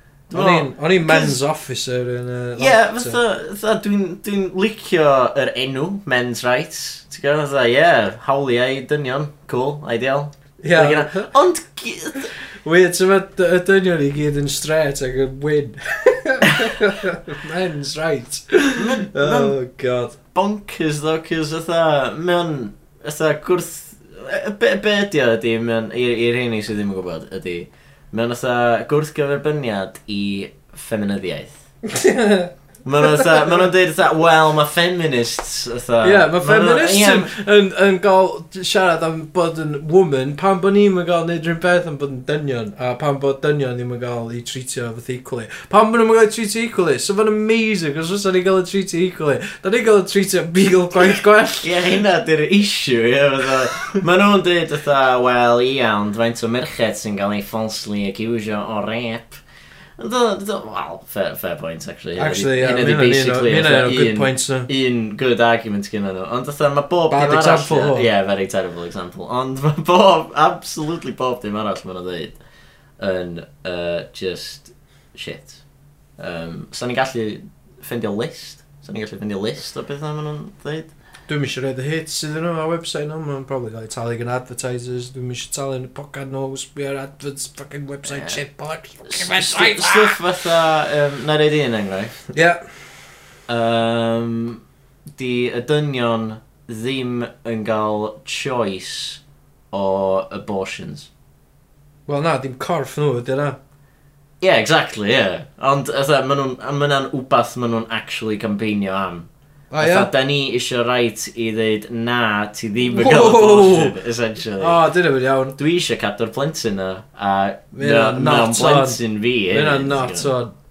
Dwi'n O'n i'n- meddwl- o'n i'n men's Cos- officer uh, yn y... Ie, fatha, fatha, dwi'n dwi licio yr enw, men's rights. Ti'n gwybod, fatha, ie, yeah, hawliau dynion, cool, ideal. Ie. Like, Ond, gi- Wyd, ti'n mynd y dynion i gyd yn stret ac yn win. men's right. ma'n ma'n Oh, god. bonkers ddo, cys fatha, mewn, fatha, gwrth... e- Be, be ydi o ydi, mewn, i'r i'r rheini sydd ddim yn gwybod, ydi, mewn fatha gwrth gyferbyniad i ffeminyddiaeth. Mae nhw'n tha, ma nhw'n dweud tha, wel, mae feminists, tha. Ie, mae nhw'n- feminist ie, yn, yn, yn gael siarad am bod yn woman, pan bod ni'n gael neud rhywun beth am bod yn dynion, a pan bod dynion ddim yn gael i treatio fath equally. Pan bod nhw'n gael i treatio equally, so fo'n amazing, os fysa ni'n gael i treatio equally, da ni'n gael i treatio beagle gwaith gwell. Ie, hynna di'r issue, ie, fatha. Mae nhw'n dweud, fatha, wel, iawn, faint o merched sy'n cael ei falsely accusio o rep. Wel, fair, fair point, actually. Actually, ie, Hynna mae'n di basically un o fatha good un- points na. un good argument gyda nhw. Ond fatha, mae bob Bad dim arall... example, oh. o. Ie, yeah, very terrible example. Ond mae bob, absolutely bob dim arall maen nhw'n dweud yn uh, just shit. Um, Sa'n ni'n gallu ffeindio list? Sa'n ni'n gallu ffeindio list o bethau maen nhw'n dweud? Dwi'n eisiau rhaid y hits iddyn nhw ar website nhw, mae'n probably gael ei talu gan advertisers, dwi'n eisiau talu yn y pocad nhw, we are adverts, fucking Ie. website, shit, bollocks, fucking St- website, Stuff fatha, um, na reid un enghraifft, Ie, um, di y dynion ddim yn cael choice o abortions. wel na, dim corff nhw, ydy na. Ie, yeah, exactly, ie. Yeah. Ond, ytha, maen nhw'n ma nhw'n wbath maen nhw'n actually campeinio am. O ie? Ytha, da ni isio rhaid i ddeud na, ti ddim yn cael Wow! abortion, essentially. O, dyna fydd iawn. Dwi eisiau cadw'r plentyn na, a Mae hynna'n na'n not on. plentyn fi. Mae hefyd, hwnna'n ti'n gwbod?